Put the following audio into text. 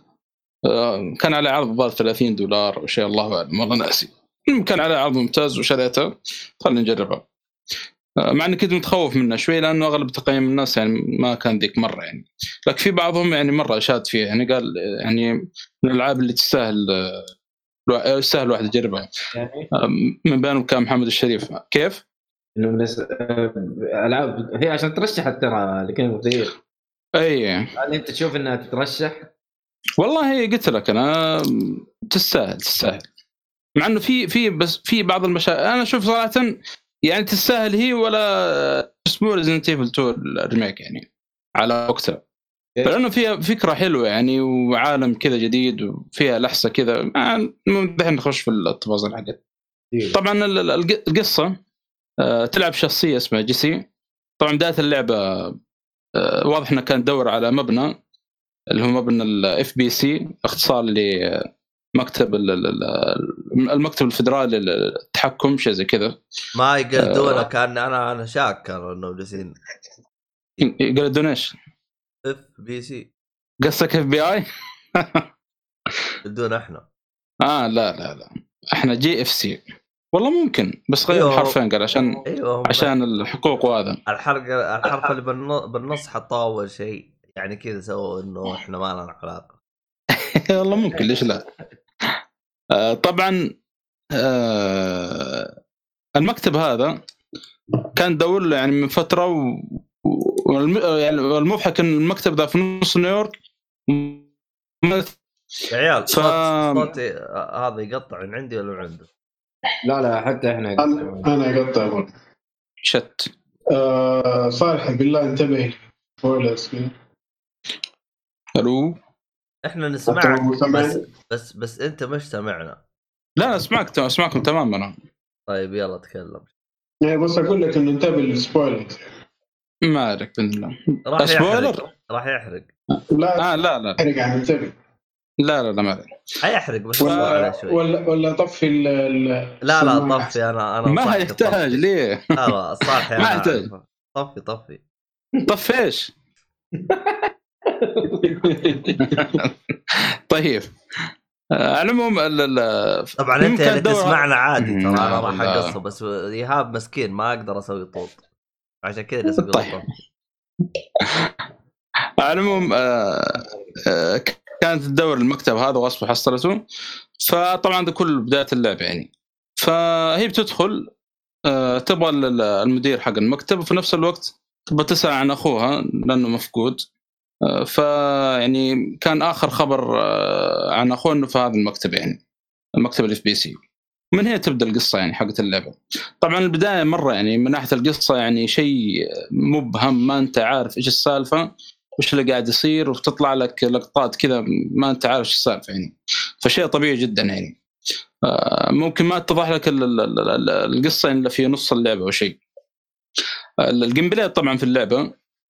كان على عرض الظاهر 30 دولار أو شيء الله أعلم والله ناسي. كان على عرض ممتاز وشريتها. خلينا نجربها. مع إني كنت متخوف منها شوي لأنه أغلب تقييم الناس يعني ما كان ذيك مرة يعني. لكن في بعضهم يعني مرة شاد فيها يعني قال يعني من الألعاب اللي تستاهل يستاهل الواحد يجربها. يعني؟ من بينهم كان محمد الشريف. كيف؟ ألعاب هي عشان ترشحت ترى لكن مغير أي. هل أنت تشوف إنها تترشح؟ والله قلت لك أنا تستاهل تستاهل. مع إنه في في بس في بعض المشاكل أنا أشوف صراحة يعني تستاهل هي ولا أسبوع ريزنت ايفل 2 الريميك يعني على وقتها. لأنه فيها فكرة حلوة يعني وعالم كذا جديد وفيها لحسه كذا. ما- المهم دحين نخش في التفاصيل حقت. طبعا ال- الق- القصة آه، تلعب شخصية اسمها جيسي. طبعا بداية اللعبة آه، واضح انها كانت تدور على مبنى اللي هو مبنى الاف بي سي اختصار لمكتب ال- المكتب الفدرالي للتحكم شيء زي كذا. ما يقلدونه آه. كان أنا أنا شاك كانوا انه جالسين. قال دونيش اف بي سي قصدك اف بي اي؟ بدون إحنا. آه لا لا لا. إحنا جي اف سي والله ممكن بس غير أيوه. الحرفين قال عشان هم عشان الحقوق وهذا. الحرق الحرف اللي بالنص حطوه اول شيء يعني كذا سووا إنه إحنا ما لنا علاقة. والله ممكن ليش لا؟ آه طبعا آه المكتب هذا كان دور له يعني من فترة و... والم... يعني والمضحك إن المكتب ذا في نص نيويورك يا عيال ف- صوت صوتي آه، هذا يقطع من عندي ولا من عنده؟ لا لا حتى إحنا أنا أنا اقطع برضه شت. آه صالح بالله انتبه. ألو؟ إحنا نسمعك بس بس بس انت مش سمعنا لا لا اسمعك اسمعكم تماما أنا. طيب يلا تكلم. يعني بس أقول لك إنه انتبه للسبويلرز ما عليك باذن الله راح سبويلر؟ يحرق راح يحرق. لا آه لا لا. تحرق عن انتبه. لا لا لا ما علينا حيحرق بس ولا شوي. ولا ولا طفي ال ال- لا لا. طفي أنا أنا ما يحتاج طفي. ليه؟ لا لا صاحي ما يحتاج. طفي طفي. طف إيش؟ طيب آه، على العموم ال- ال- طبعا أنت اللي تسمعنا عادي ترى أنا راح والله. اقصه بس إيهاب مسكين ما أقدر أسوي طوط عشان كذا أسوي طيب. طوط. على العموم آه، آه، كانت تدور المكتب هذا وأصبح حصلته فطبعا ده كل بداية اللعبه يعني فهي بتدخل تبغى ال- المدير حق المكتب وفي نفس الوقت تبغى تسأل عن أخوها لأنه مفقود فيعني كان آخر خبر آه، عن أخوه إنه في هذا المكتب يعني المكتب الاف بي سي من هنا تبدأ القصة يعني حقت اللعبة. طبعا البداية مرة يعني من ناحية القصة يعني شيء مبهم ما أنت عارف إيش السالفة وش اللي قاعد يصير وتطلع لك لقطات كذا ما أنت عارف إيش السالفة يعني. فشيء طبيعي جدا يعني. آه، ممكن ما اتضح لك ال- ال- ال- ال- القصة إلا في نص اللعبة أو شيء. ال- الجيم بلاي طبعا في اللعبة آه،